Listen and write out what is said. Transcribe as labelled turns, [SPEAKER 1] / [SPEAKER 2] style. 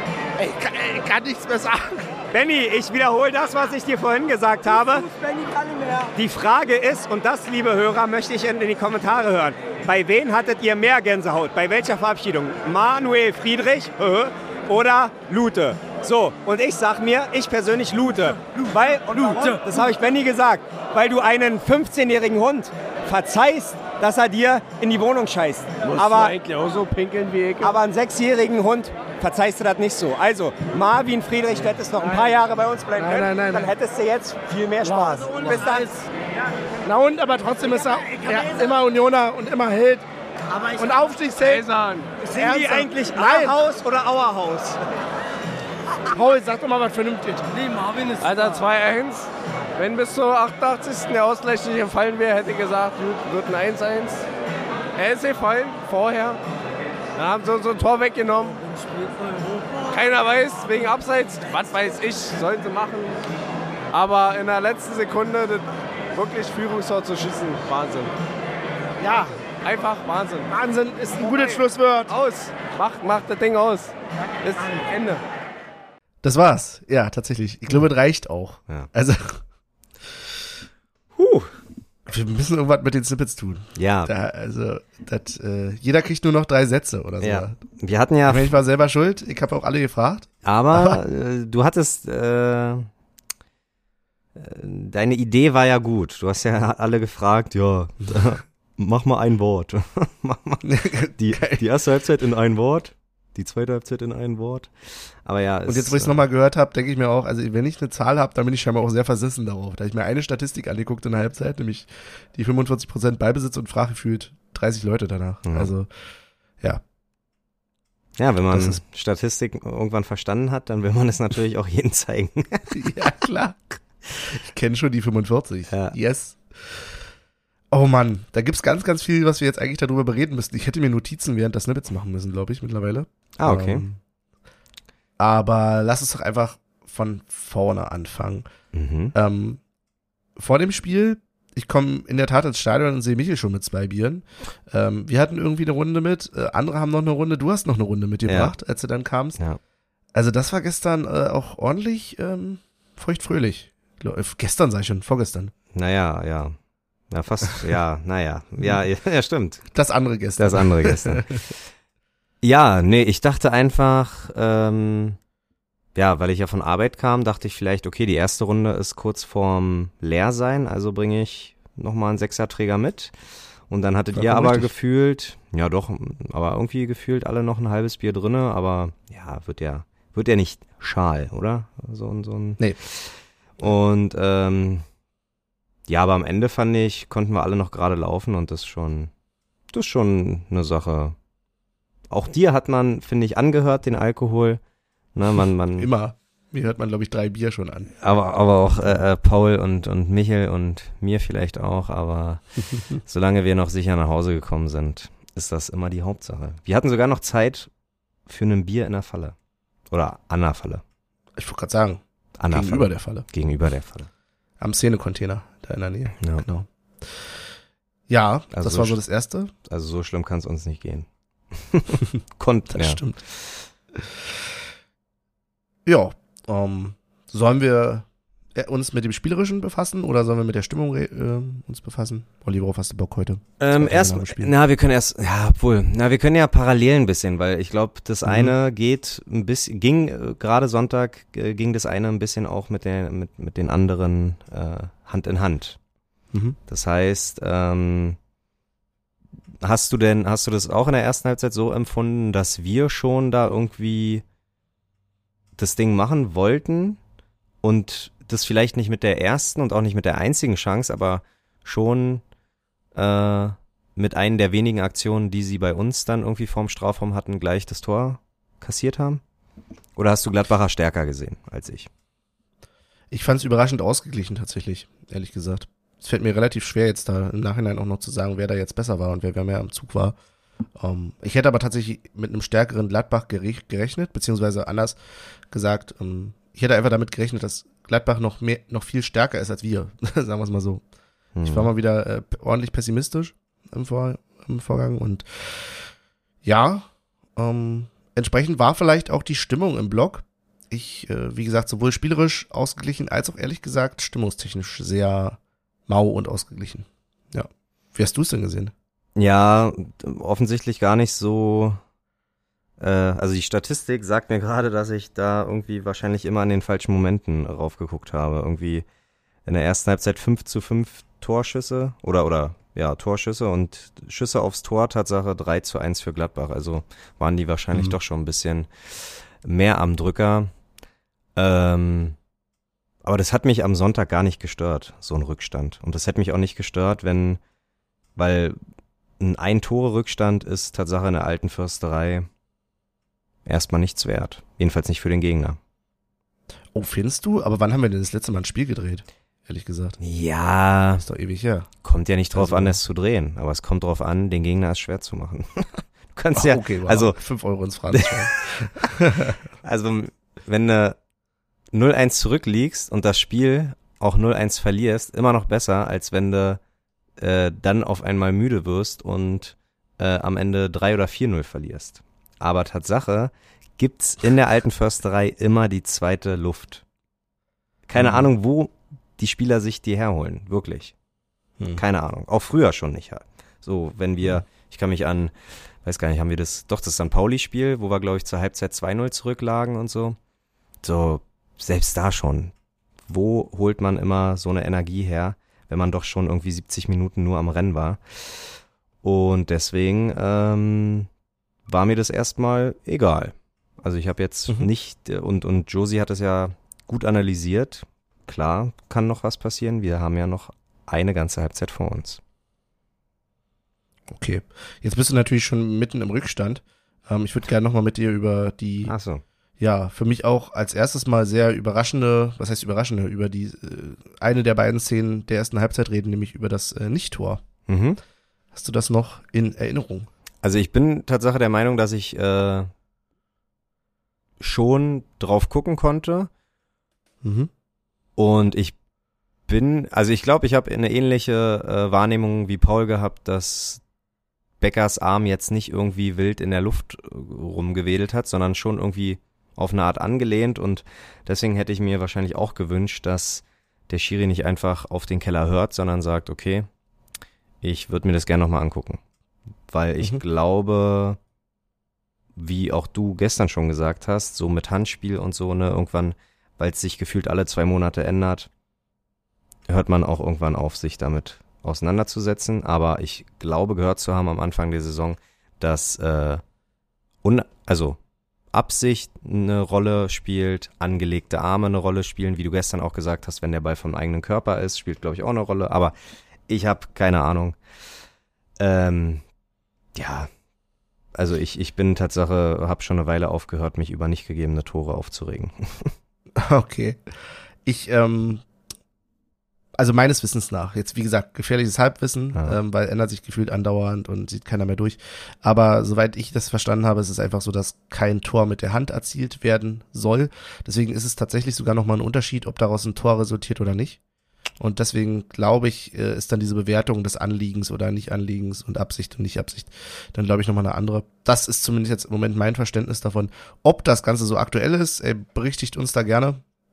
[SPEAKER 1] Ey, ich kann, ey, ich kann nichts mehr sagen.
[SPEAKER 2] Benny, ich wiederhole das, was ich dir vorhin gesagt habe. Die Frage ist, und das, liebe Hörer, möchte ich in, die Kommentare hören. Bei wem hattet ihr mehr Gänsehaut? Bei welcher Verabschiedung? Manuel Friedrich oder Lute? So, und ich sag mir, ich persönlich Lute. Weil, Lute, das habe ich Benny gesagt, weil du einen 15-jährigen Hund verzeihst, dass er dir in die Wohnung scheißt.
[SPEAKER 3] Musst
[SPEAKER 2] Aber
[SPEAKER 3] eigentlich auch so pinkeln wie ich?
[SPEAKER 2] aber einen sechsjährigen Hund verzeihst du das nicht so. Also, Marvin Friedrich, du hättest noch ein paar Jahre bei uns bleiben können.
[SPEAKER 1] nein, nein,
[SPEAKER 2] dann
[SPEAKER 1] nein.
[SPEAKER 2] hättest du jetzt viel mehr Spaß. Bis dann.
[SPEAKER 1] Na und, aber trotzdem ist er ja, immer Unioner und immer Held. Und Aufstiegsheld.
[SPEAKER 3] sagen.
[SPEAKER 2] Sind die eigentlich. Auerhaus oder Auerhaus?
[SPEAKER 1] Paul, sag doch mal was vernünftig.
[SPEAKER 4] Nee, Marvin ist
[SPEAKER 3] Alter, 2-1. Wenn bis zur 88. der Ausgleich nicht gefallen wäre, hätte ich gesagt, gut, wird ein 1-1. Er ist gefallen, vorher. Dann haben sie uns so ein Tor weggenommen. Keiner weiß, wegen Abseits, was weiß ich, sollen sie machen. Aber in der letzten Sekunde das wirklich Führungstor zu schießen, Wahnsinn.
[SPEAKER 1] Ja,
[SPEAKER 3] Einfach Wahnsinn.
[SPEAKER 1] Wahnsinn ist ein gutes Schlusswort.
[SPEAKER 3] Aus. Macht, macht das Ding aus. Bis Ende.
[SPEAKER 5] Das war's. Ja, tatsächlich. Ich glaube, es reicht auch.
[SPEAKER 6] Ja.
[SPEAKER 5] Also,
[SPEAKER 6] Huh.
[SPEAKER 5] wir müssen irgendwas mit den Snippets tun.
[SPEAKER 6] Ja,
[SPEAKER 5] Da, also, das, äh, jeder kriegt nur noch drei Sätze oder so.
[SPEAKER 6] ja. Wir hatten ja,
[SPEAKER 5] Ich war selber schuld. Ich habe auch alle gefragt.
[SPEAKER 6] aber äh, du hattest, äh, äh, deine Idee war ja gut. Du hast ja alle gefragt, ja, mach mal ein Wort. mach mal die, die erste Halbzeit in ein Wort, die zweite Halbzeit in ein Wort. Aber ja,
[SPEAKER 5] Und jetzt, wo ich es nochmal gehört habe, denke ich mir auch, also wenn ich eine Zahl habe, dann bin ich scheinbar auch sehr versessen darauf. Da hab ich mir eine Statistik angeguckt in der Halbzeit, nämlich die 45% Ballbesitz und Frage gefühlt 30 Leute danach.
[SPEAKER 6] Ja.
[SPEAKER 5] Also, ja.
[SPEAKER 6] Ja, wenn man Statistik irgendwann verstanden hat, dann will man es natürlich auch jedem zeigen.
[SPEAKER 5] ja, klar. Ich kenne schon die 45.
[SPEAKER 6] Ja.
[SPEAKER 5] Yes. Oh Mann, da gibt's ganz, ganz viel, was wir jetzt eigentlich darüber bereden müssten. Ich hätte mir Notizen während der Snippets machen müssen, glaube ich, mittlerweile.
[SPEAKER 6] Ah, okay.
[SPEAKER 5] Ähm, aber lass uns doch einfach von vorne anfangen.
[SPEAKER 6] Mhm.
[SPEAKER 5] Ähm, vor dem Spiel, ich komme in der Tat ins Stadion und sehe Michel schon mit zwei Bieren. Ähm, wir hatten irgendwie eine Runde mit, äh, andere haben noch eine Runde, du hast noch eine Runde mitgebracht, als du dann kamst.
[SPEAKER 6] Ja.
[SPEAKER 5] Also das war gestern äh, auch ordentlich ähm, feuchtfröhlich. Äh, Gestern sei ich schon, vorgestern.
[SPEAKER 6] Naja, ja. Ja, fast, ja, naja. Ja, ja, stimmt.
[SPEAKER 5] Das andere gestern.
[SPEAKER 6] Das andere gestern. Ja, nee, ich dachte einfach, ähm, ja, weil ich ja von Arbeit kam, dachte ich vielleicht, okay, die erste Runde ist kurz vorm Leersein, also bringe ich nochmal einen Sechserträger mit. Und dann hattet ihr aber
[SPEAKER 5] richtig.
[SPEAKER 6] gefühlt, ja doch, aber irgendwie gefühlt alle noch ein halbes Bier drinne, aber ja, wird ja, wird ja nicht schal, oder? So, ein so ein.
[SPEAKER 5] Nee.
[SPEAKER 6] Und ähm, ja, aber am Ende fand ich, konnten wir alle noch gerade laufen und das schon, das ist schon eine Sache. Auch dir hat man, finde ich, angehört, den Alkohol. Ne, man, man,
[SPEAKER 5] Immer. Mir hört man, glaube ich, drei Bier schon an.
[SPEAKER 6] aber, aber auch äh, äh, Paul und, und Michel und mir vielleicht auch, aber solange wir noch sicher nach Hause gekommen sind, ist das immer die Hauptsache. Wir hatten sogar noch Zeit für ein Bier in der Falle. Oder an der Falle.
[SPEAKER 5] Ich wollte gerade sagen,
[SPEAKER 6] An der
[SPEAKER 5] gegenüber
[SPEAKER 6] Falle.
[SPEAKER 5] der Falle.
[SPEAKER 6] Gegenüber der Falle.
[SPEAKER 5] Am Szenecontainer, da in der Nähe.
[SPEAKER 6] Ja.
[SPEAKER 5] Genau. Ja,
[SPEAKER 6] Also
[SPEAKER 5] das
[SPEAKER 6] so
[SPEAKER 5] war so das Erste.
[SPEAKER 6] Also so schlimm kann es uns nicht gehen. Konnt,
[SPEAKER 5] Das
[SPEAKER 6] ja.
[SPEAKER 5] stimmt. Ja, ähm, sollen wir äh, uns mit dem Spielerischen befassen oder sollen wir mit der Stimmung äh, uns befassen? Olli, worauf hast du Bock heute?
[SPEAKER 6] Ähm, erst, na, wir können erst, ja, obwohl, na, wir können ja parallel ein bisschen, weil ich glaube, das
[SPEAKER 5] Mhm.
[SPEAKER 6] eine geht ein bisschen, ging äh, gerade Sonntag, äh, ging das eine ein bisschen auch mit den, mit, mit den anderen äh, Hand in Hand.
[SPEAKER 5] Mhm.
[SPEAKER 6] Das heißt, ähm, hast du denn, hast du das auch in der ersten Halbzeit so empfunden, dass wir schon da irgendwie das Ding machen wollten und das vielleicht nicht mit der ersten und auch nicht mit der einzigen Chance, aber schon äh, mit einer der wenigen Aktionen, die sie bei uns dann irgendwie vorm Strafraum hatten, gleich das Tor kassiert haben? Oder hast du Gladbacher stärker gesehen als ich?
[SPEAKER 5] Ich fand es überraschend ausgeglichen tatsächlich, ehrlich gesagt. Es fällt mir relativ schwer jetzt da im Nachhinein auch noch zu sagen, wer da jetzt besser war und wer, wer mehr am Zug war. Ähm, ich hätte aber tatsächlich mit einem stärkeren Gladbach gere- gerechnet, beziehungsweise anders gesagt, ähm, ich hätte einfach damit gerechnet, dass Gladbach noch mehr, noch viel stärker ist als wir, sagen wir es mal so. Ich
[SPEAKER 6] Hm.
[SPEAKER 5] war mal wieder äh, ordentlich pessimistisch im, Vor im Vorgang und ja, ähm, entsprechend war vielleicht auch die Stimmung im Block. Ich, äh, wie gesagt, sowohl spielerisch ausgeglichen als auch ehrlich gesagt stimmungstechnisch sehr mau und ausgeglichen. Ja. Wie hast du es denn gesehen?
[SPEAKER 6] Ja, offensichtlich gar nicht so. Äh, also die Statistik sagt mir gerade, dass ich da irgendwie wahrscheinlich immer an den falschen Momenten raufgeguckt habe. Irgendwie in der ersten Halbzeit 5 zu 5 Torschüsse oder oder ja, Torschüsse und Schüsse aufs Tor, Tatsache 3 zu 1 für Gladbach. Also waren die wahrscheinlich mhm. doch schon ein bisschen mehr am Drücker. Ähm, aber das hat mich am Sonntag gar nicht gestört, so ein Rückstand. Und das hätte mich auch nicht gestört, wenn, weil ein Ein-Tore-Rückstand ist Tatsache in der alten Fürsterei erstmal nichts wert. Jedenfalls nicht für den Gegner.
[SPEAKER 5] Oh, findest du? Aber wann haben wir denn das letzte Mal ein Spiel gedreht? Ehrlich gesagt.
[SPEAKER 6] Ja.
[SPEAKER 5] ist doch ewig her.
[SPEAKER 6] Kommt ja nicht drauf also, an, es zu drehen. Aber es kommt drauf an, den Gegner es schwer zu machen. du kannst oh, ja, okay, wow. also.
[SPEAKER 5] fünf Euro ins Phrasenschwein.
[SPEAKER 6] also, wenn du 0-1 zurückliegst und das Spiel auch 0-1 verlierst, immer noch besser, als wenn du äh, dann auf einmal müde wirst und äh, am Ende 3 oder 4-0 verlierst. Aber Tatsache gibt's in der alten Försterei immer die zweite Luft. Keine mhm. Ahnung, wo die Spieler sich die herholen, wirklich. Mhm. Keine Ahnung. Auch früher schon nicht. So, wenn wir, mhm. ich kann mich an, weiß gar nicht, haben wir das, doch das St. Pauli-Spiel, wo wir, glaube ich, zur Halbzeit 2-0 zurücklagen und so. So, selbst da schon. Wo holt man immer so eine Energie her, wenn man doch schon irgendwie 70 Minuten nur am Rennen war? Und deswegen ähm, war mir das erstmal egal. Also ich habe jetzt mhm. nicht, und, und Josie hat es ja gut analysiert. Klar kann noch was passieren. Wir haben ja noch eine ganze Halbzeit vor uns.
[SPEAKER 5] Okay. Jetzt bist du natürlich schon mitten im Rückstand. Ähm, ich würde gerne nochmal mit dir über die
[SPEAKER 6] Ach so
[SPEAKER 5] ja, für mich auch als erstes Mal sehr überraschende, was heißt überraschende, über die äh, eine der beiden Szenen der ersten Halbzeit reden, nämlich über das äh, Nicht-Tor. Mhm. Hast du das noch in Erinnerung?
[SPEAKER 6] Also ich bin Tatsache der Meinung, dass ich äh, schon drauf gucken konnte. Mhm. Und ich bin, also ich glaube, ich habe eine ähnliche äh, Wahrnehmung wie Paul gehabt, dass Beckers Arm jetzt nicht irgendwie wild in der Luft äh, rumgewedelt hat, sondern schon irgendwie auf eine Art angelehnt und deswegen hätte ich mir wahrscheinlich auch gewünscht, dass der Schiri nicht einfach auf den Keller hört, sondern sagt, okay, ich würde mir das gerne nochmal angucken. Weil ich mhm. glaube, wie auch du gestern schon gesagt hast, so mit Handspiel und so, ne, irgendwann, weil es sich gefühlt alle zwei Monate ändert, hört man auch irgendwann auf, sich damit auseinanderzusetzen. Aber ich glaube gehört zu haben am Anfang der Saison, dass äh, un also Absicht eine Rolle spielt, angelegte Arme eine Rolle spielen, wie du gestern auch gesagt hast, wenn der Ball vom eigenen Körper ist, spielt glaube ich auch eine Rolle, aber ich habe keine Ahnung. Ähm, ja, also ich, ich bin Tatsache, habe schon eine Weile aufgehört, mich über nicht gegebene Tore aufzuregen.
[SPEAKER 5] okay. Ich ähm, also meines Wissens nach. Jetzt, wie gesagt, gefährliches Halbwissen, ja. ähm, weil ändert sich gefühlt andauernd und sieht keiner mehr durch. Aber soweit ich das verstanden habe, ist es einfach so, dass kein Tor mit der Hand erzielt werden soll. Deswegen ist es tatsächlich sogar nochmal ein Unterschied, ob daraus ein Tor resultiert oder nicht. Und deswegen glaube ich, äh, ist dann diese Bewertung des Anliegens oder Nicht-Anliegens und Absicht und Nicht-Absicht dann glaube ich nochmal eine andere. Das ist zumindest jetzt im Moment mein Verständnis davon. Ob das Ganze so aktuell ist, ey, berichtigt uns da gerne